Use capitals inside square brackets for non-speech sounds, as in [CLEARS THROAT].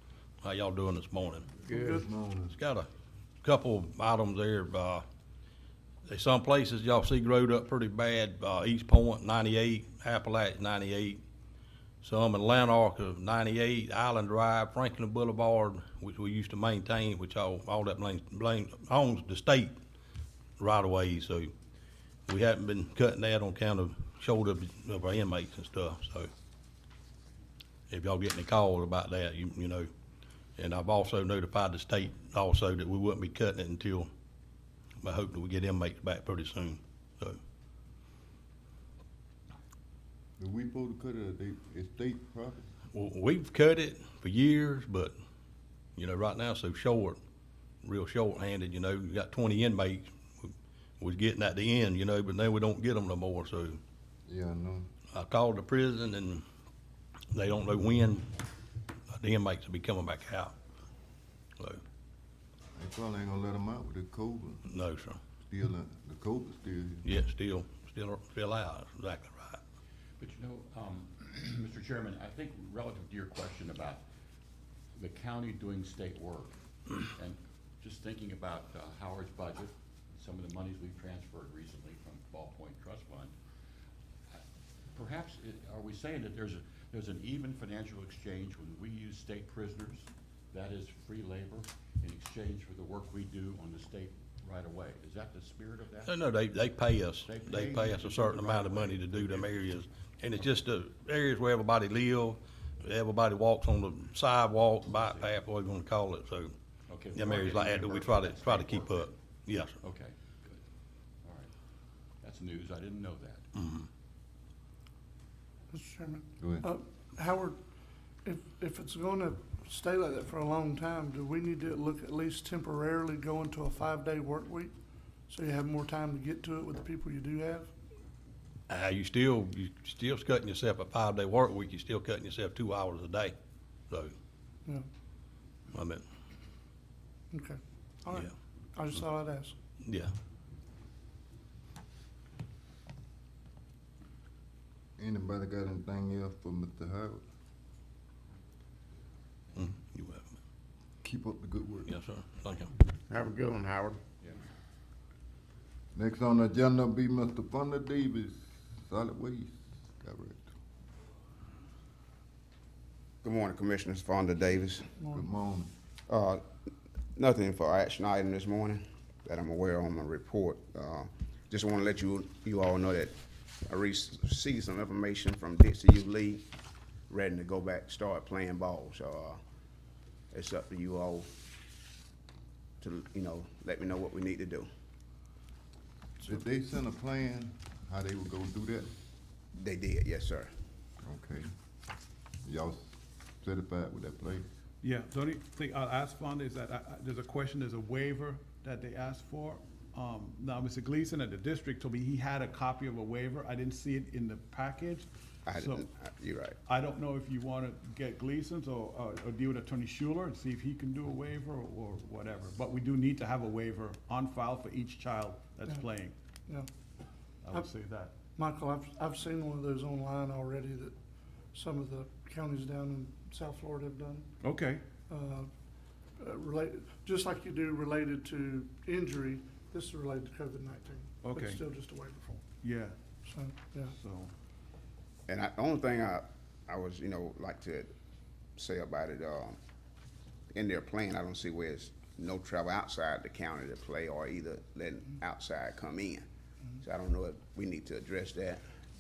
How y'all doing this morning? Good. It's got a couple items there, uh, there's some places y'all see growed up pretty bad, uh, East Point ninety-eight, Appalachia ninety-eight. Some in Lanark of ninety-eight, Island Drive, Franklin Boulevard, which we used to maintain, which all, all that blame, blame, owns the state right away, so we haven't been cutting that on account of shoulder of our inmates and stuff, so. If y'all get any calls about that, you, you know, and I've also notified the state also that we wouldn't be cutting it until, I hope that we get inmates back pretty soon, so. Are we supposed to cut it, they, it's state property? w- We've cut it for years, but, you know, right now, so short, real short-handed, you know, you got twenty inmates. we- We're getting at the end, you know, but now we don't get them no more, so Yeah, I know. I called the prison and they don't know when the inmates will be coming back out. So, They probably ain't gonna let them out with the COVID, no, sir. still, uh, the COVID still here. Yet still, still, still out, exactly right. But you know, um, [CLEARS THROAT] Mr. Chairman, I think relative to your question about the county doing state work, [CLEARS THROAT] and just thinking about uh, Howard's budget, some of the monies we've transferred recently from Ball Point Trust Fund, uh, perhaps, i- are we saying that there's, a there's an even financial exchange when we use state prisoners, that is free labor, in exchange for the work we do on the state right away? Is that the spirit of that? No, no, they, they pay us, They they pay pay you us to a do certain the amount of money to do them areas, and it's just the areas where everybody live, everybody walks on the sidewalk, bike path, whatever you wanna call it, so. Okay, we Them are areas like that, getting that we reimbursed try for to, that try to state keep work. up, yes, sir. Okay, good. All right. That's news. I didn't know that. Mr. Chairman, Go ahead. uh, Howard, if, if it's gonna stay like that for a long time, do we need to look at least temporarily go into a five-day work week? So you have more time to get to it with the people you do have? Uh, you still, you still cutting yourself a five-day work week, you still cutting yourself two hours a day, so, Yeah, I mean, okay. All right, yeah, I just thought I'd ask. yeah. Anybody got anything else for Mr. Howard? Mhm, You have, Keep up the good work. yes, sir, thank you. Have a good one, Howard. Next on the agenda be Mr. Fonda Davis, Solid Waste Director. Good morning, Commissioners. Fonda Davis. Good morning. Uh, Nothing for action item this morning that I'm aware on my report. Uh, Just want to let you, you all know that I received some information from Dixie U League, ready to go back, start playing ball. So uh, it's up to you all to, you know, let me know what we need to do. Did they send a plan, how they were gonna do that? They did, yes, sir. Okay. Y'all certified with that plan? Yeah, the only thing I'll ask Fonda is that I, I, there's a question, there's a waiver that they asked for. Um, now, Mr. Gleason at the district told me he had a copy of a waiver. I didn't see it in the package. I So didn't, I- you're right. I don't know if you wanna get Gleason's or, or, or deal with Attorney Schuler and see if he can do a waiver or, or whatever. But we do need to have a waiver on file for each child that's Yeah. playing. Yeah. I would say that. Michael, I've, I've seen one of those online already that some of the counties down in South Florida have done. Okay, uh, uh, related, just like you do related to injury, this is related to COVID nineteen. But Okay. it's still just a waiver form, yeah, so, yeah. so, And I, the only thing I, I was, you know, like to say about it, um, in their plan, I don't see where it's no travel outside the county to play or either letting outside come in. So I don't know if we need to address that.